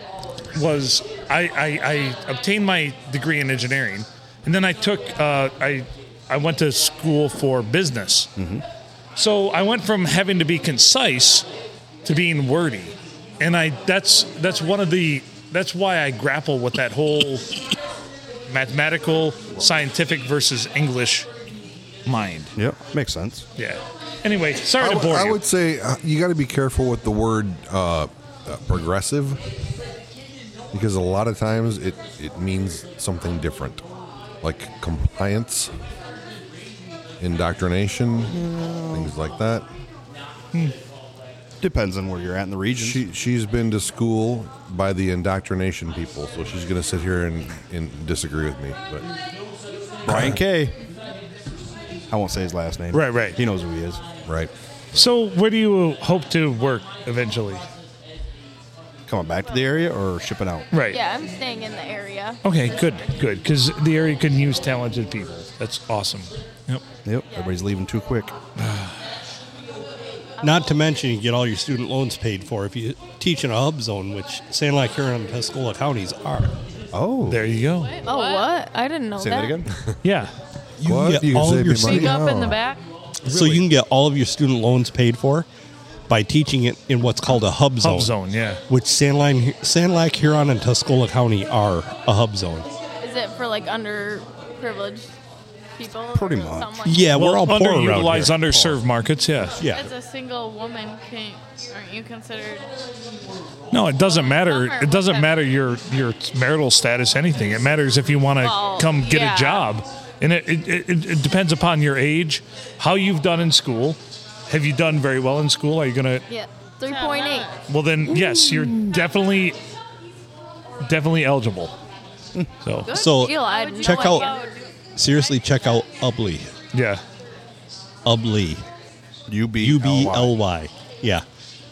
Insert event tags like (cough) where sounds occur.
was I, I, I obtained my degree in engineering, and then I took uh, I I went to school for business. So I went from having to be concise to being wordy, and I that's that's one of the that's why I grapple with that whole mathematical, scientific versus English mind. Yep, makes sense. Yeah. Anyway, sorry I to bore would- I you. would say uh, you got to be careful with the word uh, uh, progressive because a lot of times it, it means something different, like compliance, indoctrination, things like that. Depends on where you're at in the region. She she's been to school by the indoctrination people, so she's gonna sit here and, and disagree with me. But (clears throat) Brian K. I won't say his last name. Right, right. He knows who he is. right, So, where do you hope to work eventually? Coming back to the area or shipping out? Right. Yeah, I'm staying in the area. Okay, good, good. Because the area can use talented people. That's awesome. Yep. Yep. Everybody's leaving too quick. Not to mention you get all your student loans paid for if you teach in a hub zone, which San Lac Huron and Tuscola counties are. Oh. There you go. Oh what? I didn't know Say that again. Yeah. You What? get You can all save of your me money? Speak student, up in Oh. the back. so you can get all of your student loans paid for by teaching it in what's called a hub zone. Hub zone. Yeah. Which San Lac, San Lac Huron and Tuscola County are a hub zone. Is it for like underprivileged people? (laughs) Pretty or much. something like Yeah, we're all poor around here. underutilized, underserved markets. Yeah. Yeah. As a single woman, can aren't you considered? No, it doesn't matter. Summer, It doesn't okay. matter your your marital status. Anything. It matters if you want to Well, come get yeah. a job, and it it, it it depends upon your age, how you've done in school. Have you done very well in school? Are you gonna that? Yeah. Three point eight. uh, Well, then, yes, you're definitely, definitely eligible. So, Good So, deal. I had no check out- idea. Seriously, check out Ubly. yeah, Ubly. U B U B L Y. Yeah.